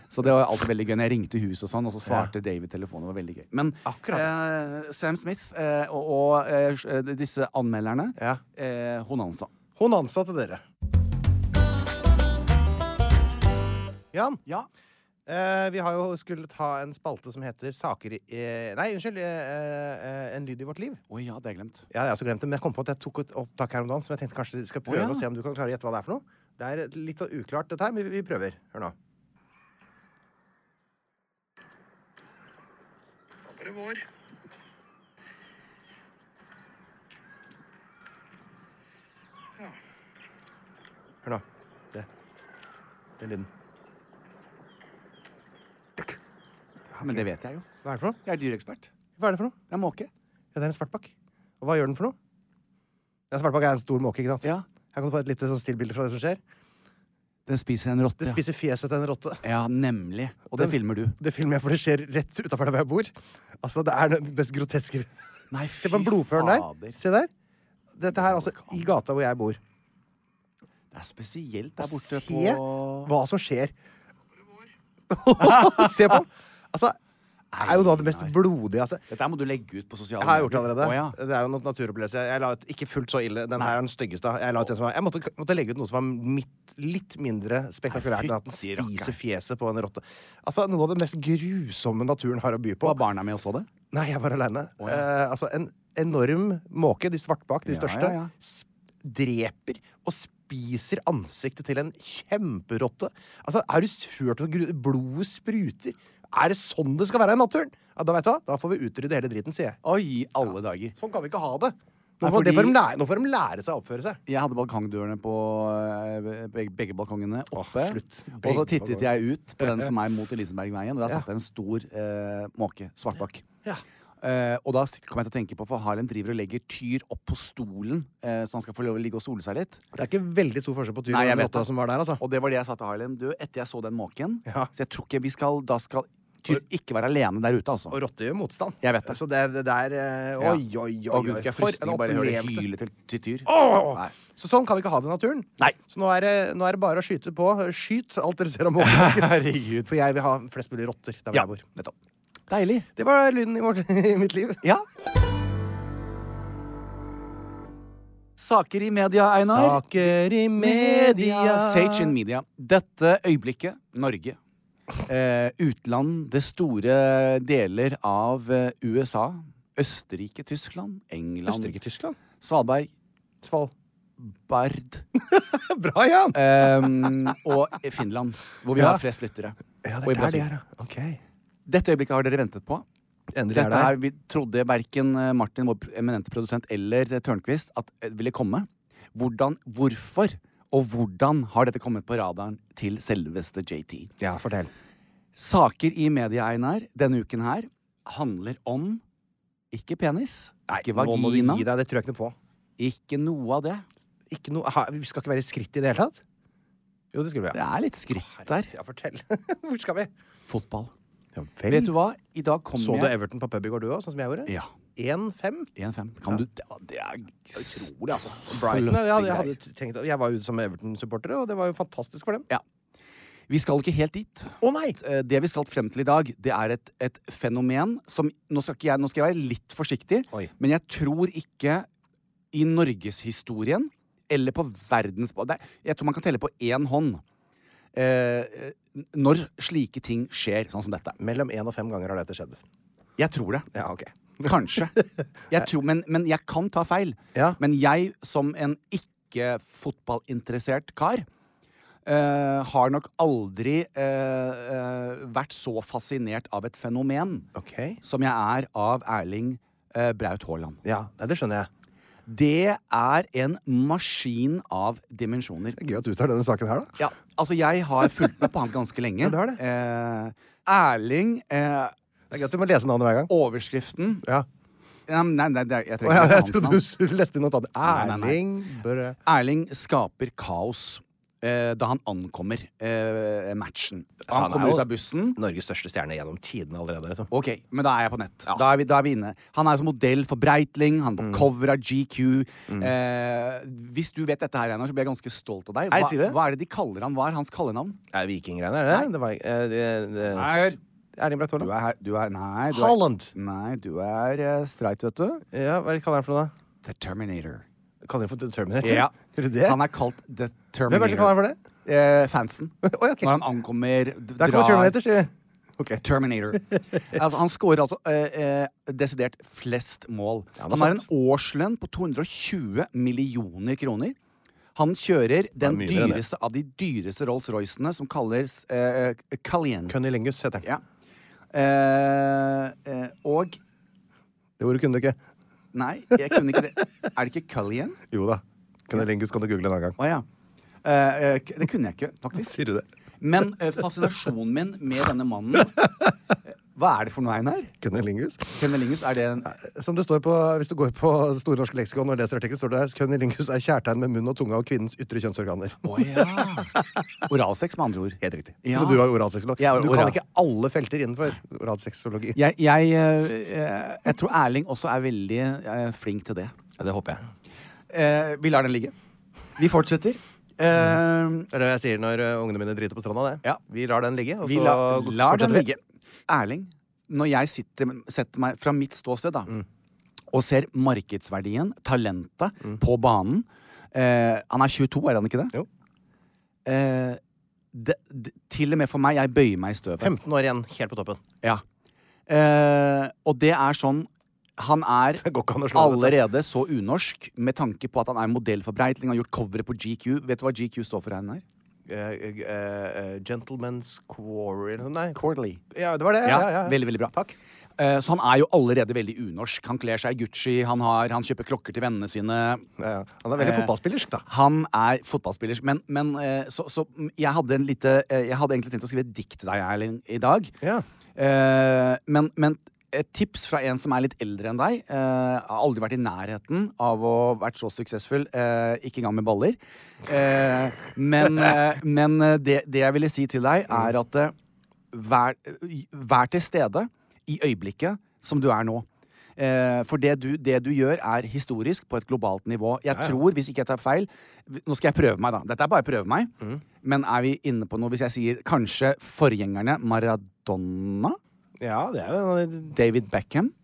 Så det var alltid veldig gøy. Når jeg ringte huset og sånn, og så svarte David telefonen. Det var veldig gøy. Men Akkurat. eh, Sam Smith eh, og, og eh, sj- disse anmelderne Ja. eh, Honansa. Hun ansatte dere. Jan, Ja. eh, vi har jo skullet ha en spalte som heter Saker i eh, Nei, unnskyld. Eh, eh, en lyd i vårt liv. Å ja, det har jeg glemt. Ja, jeg har også glemt det, men jeg kom på at jeg tok et opptak her om dagen som jeg tenkte kanskje vi skal prøve Å, ja. å se om du kan klare å gjette hva det er for noe. Det er litt så uklart, dette her, men vi, vi prøver. Hør nå. Bare vår. Hør nå. Det. Det er lyden. Men det vet jeg jo. Hva er det for noe? Jeg er dyreekspert. Hva er det for noe? Jeg er måke. Ja, det er en svartbakk. Og hva gjør den for noe? Ja, svartbakk er en stor måke, ikke sant? Ja. Her kan du få et lite sånn stillbilde fra det som skjer. Den spiser en rotte. Det spiser fjeset til en rotte. Ja, nemlig. Og det Den- filmer du. Det filmer jeg, for det skjer rett utafor der hvor jeg bor. Altså, Det er den mest groteske Nei, Se på den blodføren der. Se der. Dette her, altså, i gata hvor jeg bor. Altså, Det er spesielt der borte Se på hva som skjer. Se på den! Altså, det er jo noe av det mest blodige. altså. Dette her må du legge ut på Jeg sosiale har gjort det allerede. Å, ja. Det er jo noe naturopplevelse. Jeg- Jeg la ut ikke fullt så ille. Den her er den styggeste. Jeg, la ut en som var, jeg måtte, måtte legge ut noe som var mitt, litt mindre spektakulært enn at den Fytti rakker. spiser fjeset på en rotte. Altså, Noe av det mest grusomme naturen har å by på. Var barna med og så det? Nei, jeg var aleine. eh, altså, en enorm måke, de svartbak, de Ja, største, ja, ja. sp- dreper og spiser ansiktet til en kjemperotte. Altså, Har du s- hørt hvor gru- blodet spruter? Er det sånn det skal være i naturen? Ja, da vet du hva, da får vi utrydde hele driten, sier jeg. Oi, i alle dager. Sånn kan vi ikke ha det. Nå, Nei, får, det fordi- får de lære, nå får de lære seg å oppføre seg. Jeg hadde balkongdørene på eh, begge, begge balkongene oppe. slutt. og så Begge tittet balkonger. jeg ut på den som er mot Elisenbergveien, og der satt det en stor eh, måke. Svartbakk. Ja. Eh, og da kom jeg til å tenke på, for Harlem driver og legger Tyr opp på stolen, eh, så han skal få lov å ligge og sole seg litt. Det er ikke veldig stor forskjell på Tyr Nei, og jeg den vet rotta det. som var der, altså. Og det var det jeg sa til Harlem. Du, etter jeg så den måken Ja. Så jeg tror ikke vi skal Da skal Tyr ikke være alene der ute, altså. Og rotter gjør motstand. Jeg vet det. Så det, det der eh, Oi, oi, oi. Og gud, oi. ikke jeg For frister en til å bare høre opplevelse. hylet til, til Tyr. Åh! Nei. Så sånn kan vi ikke ha det i naturen. Nei. Så nå er, det, nå er det bare å skyte på. Skyt alt dere ser av måker. folkens. For jeg vil ha flest mulig rotter der hvor Ja, jeg bor. nettopp. Deilig. Det var lyden i, vårt, i mitt liv. Ja. Saker i media, Einar. Saker i Sage in media. Dette øyeblikket, Norge. Eh, utland, det store deler av eh, USA. Østerrike, Tyskland, England, Østerrike, Tyskland. Svalbard, Sval. Bard Bra, Jan! ehm, og Finland, hvor vi Ja. har flest lyttere. Ja, og det er i der Brasil. de er, ja. Ok. Dette øyeblikket har dere ventet på. Endelig er Dette det her, her. vi trodde verken eh, Martin, vår pr- eminente produsent, eller eh, Tørnquist at det ville komme. Hvordan, hvorfor og hvordan har dette kommet på radaren til selveste JT? Ja, fortell. Saker i media, Einar, denne uken her handler om ikke penis, ikke Nå må du vagina, gi deg. Det tror jeg ikke noe på. ikke noe av det. Ikke noe, ha, vi skal ikke være i skritt i det hele tatt? Jo, det skulle vi Det ha. er litt skritt der. Ja, fortell. Hvor skal vi? Fotball. Ja, Vet du hva? I dag kom Så du jeg Everton på pub i går, du òg, sånn som jeg gjorde? Ja. 1-5? 1-5. Kan du Det det er utrolig, altså. Brighton, ja, jeg, hadde t- tenkt, jeg var jo som Everton-supportere, og det var jo fantastisk for dem. Ja. Vi skal ikke helt dit. Å, nei! Eh, Det vi skal frem til i dag, det er et, et fenomen som nå skal, ikke jeg, nå skal jeg være litt forsiktig, Oi. men jeg tror ikke i norgeshistorien eller på verdens det er- Jeg tror man kan telle på én hånd eh, eh, når slike ting skjer, sånn som dette. Mellom én og fem ganger har dette skjedd. Jeg tror det. Ja, ok. Kanskje. Jeg tror, men, men jeg kan ta feil. Ja. Men jeg, som en ikke-fotballinteressert kar, eh, har nok aldri eh, eh, vært så fascinert av et fenomen Ok. som jeg er av Erling eh, Braut Haaland. Ja, nei, det skjønner jeg. Det er en maskin av dimensjoner. Gøy at du tar denne saken her, da. Ja, altså jeg har fulgt med på han ganske lenge. du har det. Eh, Erling eh, Det er greit du må lese navnet hver gang. Overskriften Ja. Nei, nei, nei det er- jeg Å, trenger ja, ikke jeg hans trodde navn. liksom. du skulle leste inn noe annet. Nei, nei, nei. Erling Børre Erling skaper kaos eh, da han ankommer eh, matchen. Så han Han er kommer jo- ut av bussen. Norges største stjerne gjennom tidene allerede. Liksom. Ok, men da er jeg på nett. Da, er vi, da er vi inne. Han er som modell for Breitling, han er på cover av GQ. Eh, hvis du vet dette her, Einar, så blir jeg ganske stolt av deg. Nei, sier du? hva er det de kaller han? Hva er hans kallenavn? Er det vikinggreiene, er det? det? var, eh, det, det. Eier. Erling Braut Du Haaland. er her Du er Nei, du er, Haaland! nei, du er eh, streit, vet du. Ja, hva er det kaller han for noe, da? The Terminator. Kaller han for The Terminator? Ja. Gjør du det? Han er kalt The Terminator. Hvem er det som kaller han for det? Eh, fansen. Oi, ok. Når han ankommer, d- Der kommer drar- Terminator, sier du. Terminator. altså, han scorer altså eh, eh, desidert flest mål. Ja, det er han har en sant. årslønn på 220 millioner kroner. Han kjører den mye mer enn det. dyreste av de dyreste Rolls-Roycene, som kalles eh, eh, Cayenne. Cunnilingus heter han. Ja. Eh, eh, og Det ordet kunne du ikke. Nei, jeg kunne ikke det. Er det ikke Cullian? Jo da. Cunnilingus kan du google en annen gang. Å ja. Eh, eh, k- det kunne jeg ikke, faktisk. Sier du det? Men eh, fascinasjonen min med denne mannen eh, Hva er det for noe, Einar? Cunnilingus? Kennelingus, er det en Som det står på, Hvis du går på Store norske leksikon og leser artikkelen, står det her Cunnilingus er kjærtegn med munn og tunge av kvinnens ytre kjønnsorganer. Å ja. Oralsex, med andre ord. Helt riktig. Ja. Men du er oralsexolog. Jeg er du kan oral- ikke alle felter innenfor oralsexologi. Jeg, jeg, eh, jeg tror Erling også er veldig eh, flink til det. det håper jeg. Eh, vi lar den ligge. Vi fortsetter. Eh, Det er det jeg sier når ø, ungene mine driter på stranda. Det. Ja. Vi lar den ligge, og vi så la, g- lar den fortsetter vi. ligge. Erling, når jeg sitter, setter meg fra mitt ståsted da, Mm. og ser markedsverdien, talentet, på banen eh, Han er 22, er han ikke det? Mm. Jo. Eh, det, det? Til og med for meg, jeg bøyer meg i støvet. 15 år igjen, helt på toppen. Ja. Eh, og det er sånn Han er Det går ikke an å slå dette. allerede så unorsk med tanke på at han er modell for Breitling, har gjort coveret på GQ. Vet du hva GQ står for, Einar? Eh, eh, eh, gentleman's Quarry Nei. Quarterly. Ja, det var det. Ja, Veldig, veldig bra. Eh, så han er jo allerede veldig unorsk. Han kler seg i Gucci, han, har, han kjøper klokker til vennene sine. Ja, ja. Han er veldig Eh, fotballspillersk, da. Han er fotballspiller. Men, men eh, så, så mm, jeg hadde en lite eh, Jeg hadde egentlig tenkt å skrive et dikt til deg, Erling, i dag. Ja. Eh, men, men et tips fra en som er litt eldre enn deg. eh, har aldri vært i nærheten av å vært så suksessfull. eh, ikke engang med baller. Eh, men eh, men eh, det, det jeg ville si til deg, er at eh, vær, vær til stede i øyeblikket som du er nå. Eh, for det du, det du gjør, er historisk på et globalt nivå. Jeg tror, hvis ikke jeg tar feil vi- Nå skal jeg prøve meg, da. Dette er bare prøve meg. Mm. Men er vi inne på noe hvis jeg sier kanskje forgjengerne Maradona? ja, det er jo en- David Beckham?